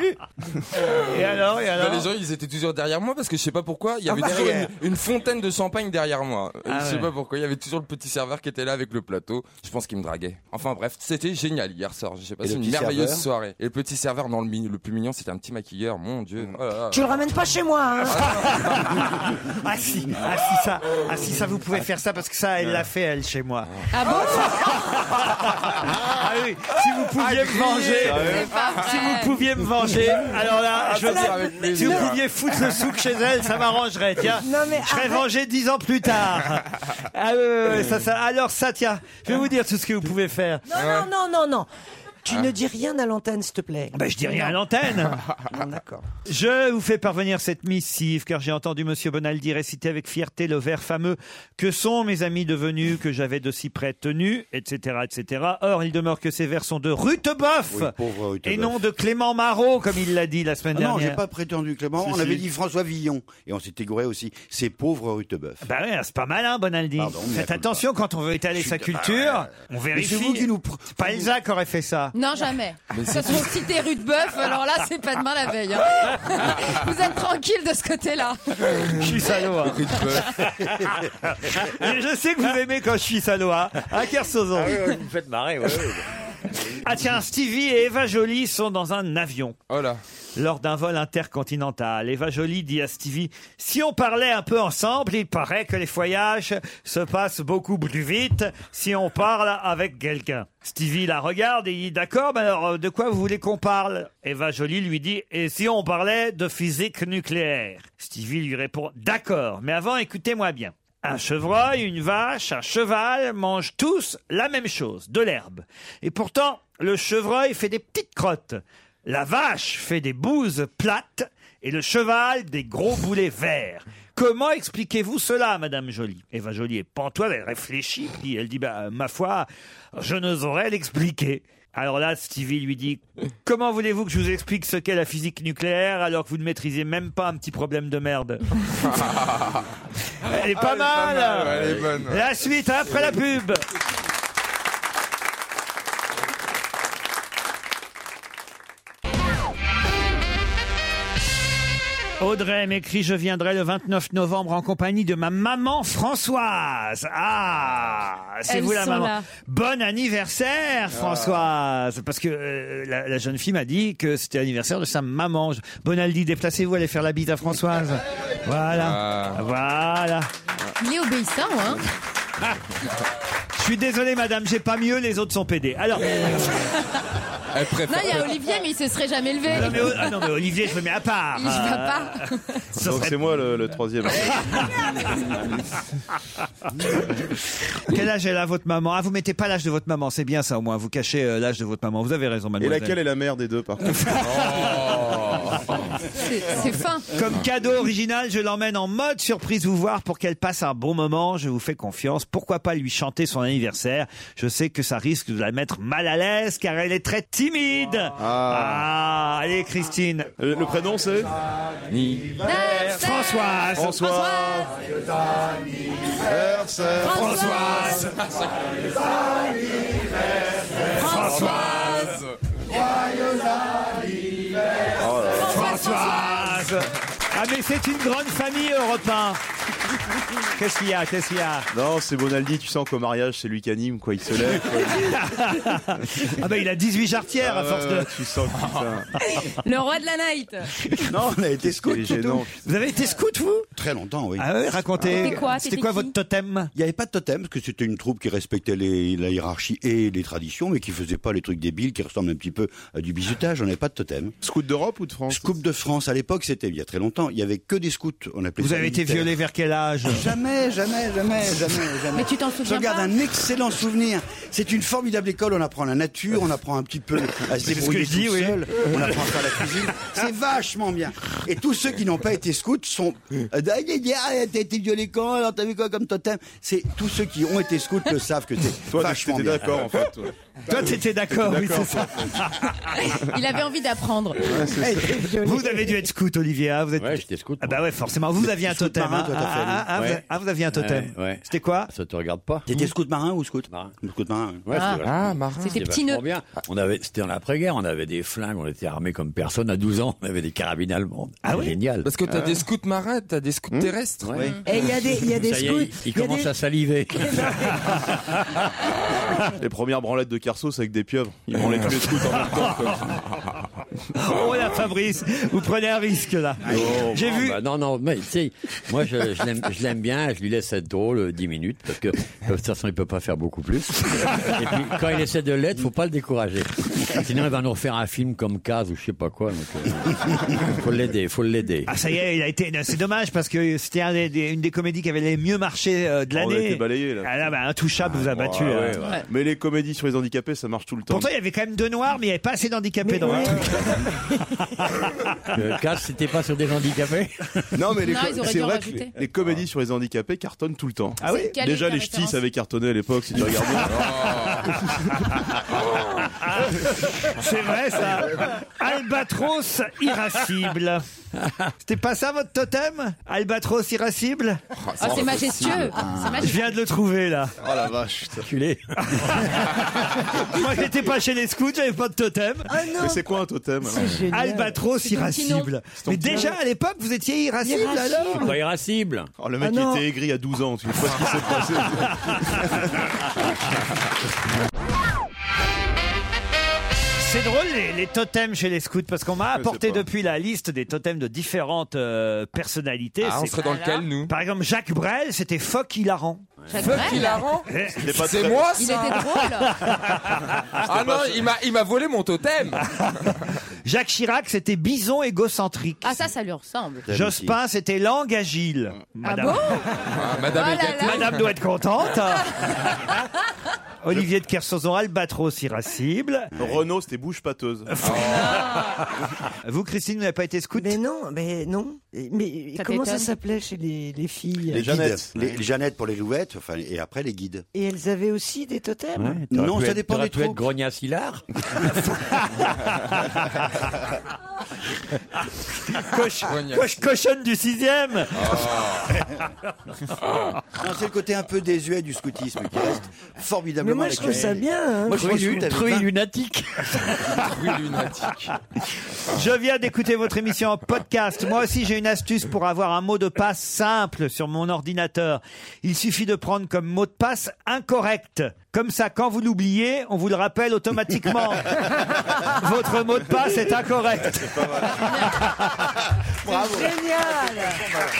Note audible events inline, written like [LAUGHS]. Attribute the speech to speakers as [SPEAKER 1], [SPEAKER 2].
[SPEAKER 1] Et alors, et alors
[SPEAKER 2] Bah, les gens ils étaient toujours derrière moi parce que je sais pas pourquoi il y avait
[SPEAKER 3] En
[SPEAKER 2] derrière
[SPEAKER 3] arrière.
[SPEAKER 2] une, une fontaine de champagne derrière moi Et
[SPEAKER 1] Ah
[SPEAKER 2] je sais
[SPEAKER 1] ouais.
[SPEAKER 2] pas pourquoi il y avait toujours le petit serveur qui était là avec le plateau je pense qu'il me draguait enfin bref c'était génial hier soir j'ai passé
[SPEAKER 4] le
[SPEAKER 2] une
[SPEAKER 4] petit
[SPEAKER 2] merveilleuse
[SPEAKER 4] serveur
[SPEAKER 2] soirée et le petit serveur non le, mi- le plus mignon c'était un petit maquilleur mon dieu
[SPEAKER 4] Mm.
[SPEAKER 2] Oh là là.
[SPEAKER 3] Tu le ramènes pas chez moi. hein.
[SPEAKER 1] [LAUGHS] Ah si, ah si ça, ah si ça, vous pouvez faire ça parce que ça, elle l'a fait elle chez moi.
[SPEAKER 5] Ah bon
[SPEAKER 1] Ah oui, si vous pouviez me venger, Ah,
[SPEAKER 5] C'est pas
[SPEAKER 1] si vous
[SPEAKER 5] vrai.
[SPEAKER 1] pouviez me venger, alors là,
[SPEAKER 2] Ah,
[SPEAKER 1] je veux
[SPEAKER 2] ça,
[SPEAKER 1] dire,
[SPEAKER 2] avec
[SPEAKER 1] si
[SPEAKER 2] plaisir.
[SPEAKER 1] vous pouviez foutre le souk chez elle, ça m'arrangerait. Tiens,
[SPEAKER 3] Non, mais
[SPEAKER 1] je serais
[SPEAKER 3] arrête.
[SPEAKER 1] vengé dix ans plus tard. Ah oui, oui, oui, ça, ça, alors ça, tiens, je vais vous dire tout ce que vous pouvez faire.
[SPEAKER 3] Non, non, non, non, non. Tu ne dis rien à l'antenne, s'il te plaît.
[SPEAKER 1] Hein Bah, je dis rien à
[SPEAKER 3] [LAUGHS]
[SPEAKER 1] l'antenne.
[SPEAKER 3] Non, d'accord.
[SPEAKER 1] Je vous fais parvenir cette missive car j'ai entendu Monsieur Bonaldi réciter avec fierté le vers fameux Que sont mes amis devenus que j'avais de si près tenus, etc., etc. Or, il demeure que ces vers sont de Ruteboeuf
[SPEAKER 4] Oui, pauvre Rutebeuf.
[SPEAKER 1] et non de Clément Marot, comme il l'a dit la semaine
[SPEAKER 4] Ah non,
[SPEAKER 1] dernière.
[SPEAKER 4] j'ai pas prétendu Clément.
[SPEAKER 1] Si,
[SPEAKER 4] on
[SPEAKER 1] si.
[SPEAKER 4] avait dit François Villon et on s'était gouré aussi. Ces pauvres Rutebeuf.
[SPEAKER 1] Bah ouais, c'est pas malin, Bonaldi.
[SPEAKER 4] Pardon, mais
[SPEAKER 1] Faites
[SPEAKER 4] la culpa.
[SPEAKER 1] attention quand on veut étaler
[SPEAKER 4] Je
[SPEAKER 1] sa
[SPEAKER 4] suis- bah,
[SPEAKER 1] culture, on
[SPEAKER 4] Mais
[SPEAKER 1] vérifie.
[SPEAKER 4] c'est vous qui nous pr-
[SPEAKER 1] C'est Pas Elsa qui aurait fait ça.
[SPEAKER 5] Non,
[SPEAKER 6] [LAUGHS]
[SPEAKER 5] jamais. Ça se trouve, si t'es rue de bœuf, alors là, c'est pas demain la veille. hein.
[SPEAKER 6] [LAUGHS]
[SPEAKER 5] Vous êtes tranquille de ce côté-là.
[SPEAKER 1] [LAUGHS] Je suis salaud. hein. Et [LAUGHS] je sais que vous aimez quand je suis salaud. Hein, hein Kersozon
[SPEAKER 6] Ah oui, ouais, vous me faites marrer, ouais, ouais.
[SPEAKER 1] Ah tiens, Stevie et Eva Jolie sont dans un avion
[SPEAKER 2] oh là
[SPEAKER 1] lors d'un vol intercontinental. Eva Jolie dit à Stevie "Si on parlait un peu ensemble, il paraît que les voyages se passent beaucoup plus vite si on parle avec quelqu'un." Stevie la regarde et dit "D'accord, mais alors euh, de quoi vous voulez qu'on parle Eva Jolie lui dit "Et si on parlait de physique nucléaire Stevie lui répond "D'accord, mais avant écoutez-moi bien." Un chevreuil, une vache, un cheval mangent tous la même chose, de l'herbe. Et pourtant, le chevreuil fait des petites crottes. La vache fait des bouses plates et le cheval des gros boulets verts. Comment expliquez-vous cela, Madame Jolie Eva Jolie est pantoise, elle réfléchit, puis elle dit bah, Ma foi, je n'oserais l'expliquer. Alors là, Stevie lui dit Comment voulez-vous que je vous explique ce qu'est la physique nucléaire alors que vous ne maîtrisez même pas un petit problème de merde Ah, Elle est pas mal,
[SPEAKER 2] elle est bonne
[SPEAKER 1] La suite hein, après la pub Audrey m'écrit Je viendrai le 29 novembre en compagnie de ma maman Françoise. Ah C'est
[SPEAKER 5] Elles
[SPEAKER 1] vous la
[SPEAKER 5] sont
[SPEAKER 1] maman.
[SPEAKER 5] là.
[SPEAKER 1] Bon
[SPEAKER 7] Ah.
[SPEAKER 1] anniversaire Françoise Parce que euh, la, la jeune fille m'a dit que c'était l'anniversaire de sa maman. Je- Bonaldi, déplacez-vous, allez faire la bite à Françoise.
[SPEAKER 7] Ah.
[SPEAKER 1] Voilà. Voilà.
[SPEAKER 5] Il est obéissant, hein.
[SPEAKER 7] Ah.
[SPEAKER 1] Je suis désolé, madame, j'ai pas mieux, les autres sont pédés. Alors,
[SPEAKER 2] elle
[SPEAKER 5] Non,
[SPEAKER 2] préfère
[SPEAKER 5] il y a Olivier, mais il se serait jamais levé. Ah,
[SPEAKER 1] non mais, ah
[SPEAKER 5] [LAUGHS]
[SPEAKER 1] non, mais Olivier, je me mets à part.
[SPEAKER 5] Il se va pas.
[SPEAKER 1] Euh, ça [LAUGHS]
[SPEAKER 7] Donc
[SPEAKER 1] serait-
[SPEAKER 7] c'est moi le, le troisième.
[SPEAKER 1] Quel âge est là votre maman Ah, vous mettez pas l'âge de votre maman, c'est bien ça au moins. Vous cachez euh, l'âge de votre maman. Vous avez raison,
[SPEAKER 7] Et
[SPEAKER 1] mademoiselle.
[SPEAKER 7] laquelle est Oh. la mère des deux, par contre
[SPEAKER 1] [LAUGHS]
[SPEAKER 5] C'est fin.
[SPEAKER 1] Comme cadeau original, je l'emmène en mode surprise vous voir pour qu'elle passe un bon moment. Je vous fais confiance. Pourquoi pas lui chanter son anniversaire Je sais que ça risque de la mettre mal à l'aise car elle est très timide. Ah, allez Christine.
[SPEAKER 7] Euh, Le, prénom c'est
[SPEAKER 1] Françoise.
[SPEAKER 7] Françoise.
[SPEAKER 1] Françoise.
[SPEAKER 7] Françoise.
[SPEAKER 1] Françoise. Ah mais c'est une grande famille Europe 1. Qu'est-ce qu'il y a Qu'est-ce qu'il y a
[SPEAKER 7] Non, c'est Bonaldi, tu sens qu'au mariage, c'est lui qui anime, quoi. Il se lève.
[SPEAKER 1] [LAUGHS] Ah bah il a 18 jarretières à
[SPEAKER 7] Ah
[SPEAKER 1] force
[SPEAKER 7] ouais,
[SPEAKER 1] de.
[SPEAKER 7] ouais, tu sens que [LAUGHS]
[SPEAKER 5] Le roi de la night.
[SPEAKER 4] Non, on a été scout.
[SPEAKER 7] C'est gênant.
[SPEAKER 1] Vous avez été scout, vous
[SPEAKER 4] Très longtemps, oui.
[SPEAKER 1] Ah ouais, racontez.
[SPEAKER 5] C'était quoi C'était qui
[SPEAKER 1] votre totem
[SPEAKER 4] Il n'y avait pas de totem, parce que c'était une troupe qui respectait les- la hiérarchie et les traditions, mais qui faisait pas les trucs débiles qui ressemblent un petit peu à du bizutage. On n'avait pas de totem.
[SPEAKER 7] Scout d'Europe ou de France
[SPEAKER 4] Scoop de France, à l'époque, c'était il y a très longtemps, il y avait que des scouts. On appelait
[SPEAKER 1] Vous
[SPEAKER 4] ça
[SPEAKER 1] avez été
[SPEAKER 4] militaire.
[SPEAKER 1] violé vers quel âge
[SPEAKER 4] Jamais, jamais, jamais, jamais, jamais.
[SPEAKER 5] Mais tu t'en
[SPEAKER 4] Je
[SPEAKER 5] souviens
[SPEAKER 4] garde
[SPEAKER 5] pas
[SPEAKER 4] un excellent souvenir. C'est une formidable école. On apprend la nature, on apprend un petit peu à se
[SPEAKER 1] C'est ce
[SPEAKER 4] débrouiller
[SPEAKER 1] que je dis,
[SPEAKER 4] tout
[SPEAKER 1] oui.
[SPEAKER 4] seul. On apprend à faire la cuisine. C'est vachement bien. Et tous ceux qui n'ont pas été scouts sont. euh, Ah, T'as été violé quand Alors t'as vu quoi comme totem C'est tous ceux qui ont été scouts le savent que c'est
[SPEAKER 7] Toi,
[SPEAKER 4] vachement
[SPEAKER 7] t'étais
[SPEAKER 4] bien.
[SPEAKER 7] d'accord, en fait. toi.
[SPEAKER 1] Toi, t'étais d'accord, oui, c'est ça.
[SPEAKER 5] Il avait envie d'apprendre.
[SPEAKER 1] Vous avez dû être scout, Olivier. hein, vous êtes...
[SPEAKER 6] Ouais, j'étais scout,
[SPEAKER 1] Ah
[SPEAKER 6] moi.
[SPEAKER 1] bah ouais, forcément. Vous aviez un
[SPEAKER 4] scout
[SPEAKER 1] totem.
[SPEAKER 4] marin,
[SPEAKER 1] hein.
[SPEAKER 4] toi, t'as fait,
[SPEAKER 1] ah, ah, ah,
[SPEAKER 6] oui.
[SPEAKER 1] vous a- ah, vous aviez un totem.
[SPEAKER 6] Ouais, ouais.
[SPEAKER 1] C'était quoi
[SPEAKER 6] Ça te regarde pas
[SPEAKER 4] T'étais scout marin ou scout
[SPEAKER 6] Marin.
[SPEAKER 4] Scout marin.
[SPEAKER 6] Ouais,
[SPEAKER 5] Ah.
[SPEAKER 6] c'est vrai.
[SPEAKER 2] Ah, marin.
[SPEAKER 5] C'était
[SPEAKER 6] C'était
[SPEAKER 5] petit
[SPEAKER 6] vachement
[SPEAKER 5] nœud.
[SPEAKER 6] bien. On avait, c'était dans l'après-guerre, on avait des flingues, on était armés comme personne. À 12 ans, on avait des carabines allemandes.
[SPEAKER 1] Ah oui
[SPEAKER 6] Génial.
[SPEAKER 2] Parce que t'as des scouts marins, t'as des
[SPEAKER 7] Hmm.
[SPEAKER 2] scouts terrestres.
[SPEAKER 6] Ouais.
[SPEAKER 3] Et il y a des, il y a des
[SPEAKER 6] Ça y est,
[SPEAKER 3] scouts.
[SPEAKER 6] il- il
[SPEAKER 3] y a
[SPEAKER 6] commence
[SPEAKER 3] des-
[SPEAKER 6] à saliver.
[SPEAKER 7] Les premières branlettes de Carso, c'est avec des pieuvres. Ils branlaient tous les scouts en même temps. quoi.
[SPEAKER 1] Oh là, Fabrice, vous prenez un risque là. J'ai
[SPEAKER 6] Ah,
[SPEAKER 1] vu.
[SPEAKER 6] bah non, non, mais tu sais, moi je, je l'aime- je l'aime bien, je lui laisse être drôle euh, 10 minutes, parce que de toute façon il peut pas faire beaucoup plus. Et puis quand il essaie de l'être, faut pas le décourager. Sinon il va nous refaire un film comme Caz ou je sais pas quoi. Donc, euh, faut l'aider, faut l'aider.
[SPEAKER 1] Ah ça y est, il a été. C'est dommage parce que c'était un des- des- une des comédies qui avait les mieux marché euh, de
[SPEAKER 7] On a
[SPEAKER 1] l'année.
[SPEAKER 7] été balayés, là.
[SPEAKER 1] Ah là, bah, intouchable vous a battu.
[SPEAKER 7] Ah ouais,
[SPEAKER 1] hein.
[SPEAKER 7] ouais, ouais. Mais les comédies sur les handicapés, ça marche tout le temps. [LAUGHS]
[SPEAKER 1] Pourtant, il y avait quand même deux noirs, mais il n'y avait pas assez d'handicapés dans le truc.
[SPEAKER 6] Euh, Caz, c'était pas sur des handicapés
[SPEAKER 7] [LAUGHS] Non, mais les
[SPEAKER 5] Non,
[SPEAKER 7] co-
[SPEAKER 5] ils auraient
[SPEAKER 7] c'est
[SPEAKER 5] dû en
[SPEAKER 7] vrai que les,
[SPEAKER 5] rajouter.
[SPEAKER 7] les comédies sur les handicapés cartonnent tout le temps.
[SPEAKER 1] Ah oui
[SPEAKER 5] Quelle est
[SPEAKER 7] Déjà,
[SPEAKER 5] ta
[SPEAKER 7] les
[SPEAKER 5] référence
[SPEAKER 7] ch'tis avaient cartonné à l'époque, si tu regardais. hein.
[SPEAKER 1] [LAUGHS] C'est vrai ça. Albatros irascible. C'était pas ça votre totem Albatros irascible Ah,
[SPEAKER 5] Ah, c'est majestueux. C'est
[SPEAKER 1] Je
[SPEAKER 5] majestueux.
[SPEAKER 1] viens de le trouver là.
[SPEAKER 7] Oh la vache. putain.
[SPEAKER 1] Moi j'étais pas chez les scouts, j'avais pas de totem.
[SPEAKER 7] Mais c'est quoi un totem alors
[SPEAKER 3] Génial.
[SPEAKER 1] Albatros irascible. Mais déjà à l'époque vous étiez irascible
[SPEAKER 3] Irascible.
[SPEAKER 1] alors
[SPEAKER 6] Pas irascible.
[SPEAKER 7] Oh, le mec
[SPEAKER 3] Ah
[SPEAKER 7] il
[SPEAKER 3] non.
[SPEAKER 7] était aigri à 12 ans, tu vois ce qui s'est passé
[SPEAKER 1] C'est drôle les, les totems chez les scouts parce qu'on m'a
[SPEAKER 7] Je sais
[SPEAKER 1] apporté
[SPEAKER 7] pas.
[SPEAKER 1] depuis la liste des totems de différentes euh, personnalités.
[SPEAKER 2] Ah, on
[SPEAKER 1] C'est-
[SPEAKER 2] serait dans lequel, nous
[SPEAKER 1] Par exemple Jacques Brel c'était Foc hilarant.
[SPEAKER 5] Jacques
[SPEAKER 2] Fuck,
[SPEAKER 5] Brel,
[SPEAKER 2] il la rend
[SPEAKER 1] Eh,
[SPEAKER 7] C'était Eh, pas
[SPEAKER 2] C'est
[SPEAKER 7] très-
[SPEAKER 2] moi,
[SPEAKER 5] Il
[SPEAKER 2] ça
[SPEAKER 5] était
[SPEAKER 2] [LAUGHS]
[SPEAKER 5] drôle.
[SPEAKER 2] Ah non, il m'a- il m'a volé mon totem
[SPEAKER 1] [LAUGHS] Jacques Chirac c'était Bison égocentrique.
[SPEAKER 5] Ah ça, ça lui ressemble.
[SPEAKER 1] Jospin, c'était langue agile. Madame,
[SPEAKER 2] Ah, Madame
[SPEAKER 5] Oh
[SPEAKER 2] est
[SPEAKER 5] là
[SPEAKER 2] gâtée.
[SPEAKER 1] Madame doit être
[SPEAKER 2] [LAUGHS]
[SPEAKER 1] contente. Olivier de Kersauzon, Albatros irascible.
[SPEAKER 7] Renault, c'était bouche
[SPEAKER 1] [LAUGHS]
[SPEAKER 7] pâteuse.
[SPEAKER 1] Ah. Vous, Christine, vous n'avez pas été scout
[SPEAKER 3] Mais non, mais non. Et- Mais
[SPEAKER 5] Ça
[SPEAKER 3] comment ça
[SPEAKER 5] t'étonne.
[SPEAKER 3] s'appelait chez les, les filles
[SPEAKER 4] Les
[SPEAKER 7] Jeannettes.
[SPEAKER 4] Jeannettes. Les, les Jeannettes pour les louettes, enfin, et après les guides.
[SPEAKER 3] Et elles avaient aussi des totems
[SPEAKER 4] t'aurais Non, pu ça être- dépend t'aurais des pu
[SPEAKER 6] Tu
[SPEAKER 4] être troupes.
[SPEAKER 6] être grognasse
[SPEAKER 7] [LAUGHS]
[SPEAKER 6] hilar
[SPEAKER 7] Ah.
[SPEAKER 1] Coche- coche- Cochonne du sixième
[SPEAKER 7] Ah.
[SPEAKER 4] Non, c'est le côté un peu désuet du scoutisme qui reste
[SPEAKER 3] Mais
[SPEAKER 4] formidablement.
[SPEAKER 3] moi, je trouve ça
[SPEAKER 4] actuel.
[SPEAKER 3] bien. hein.
[SPEAKER 4] Moi, je pense que t'avais
[SPEAKER 6] Truie
[SPEAKER 4] vingt-
[SPEAKER 1] [LAUGHS]
[SPEAKER 6] lunatique.
[SPEAKER 2] Oui, lunatique.
[SPEAKER 1] Je viens d'écouter votre émission en podcast. Moi aussi, j'ai une astuce pour avoir un mot de passe simple sur mon ordinateur. Il suffit de prendre comme mot de passe incorrect. Comme ça, quand vous l'oubliez, on vous le rappelle [LAUGHS] automatiquement. votre mot de passe est incorrect.
[SPEAKER 4] Bravo.
[SPEAKER 3] Génial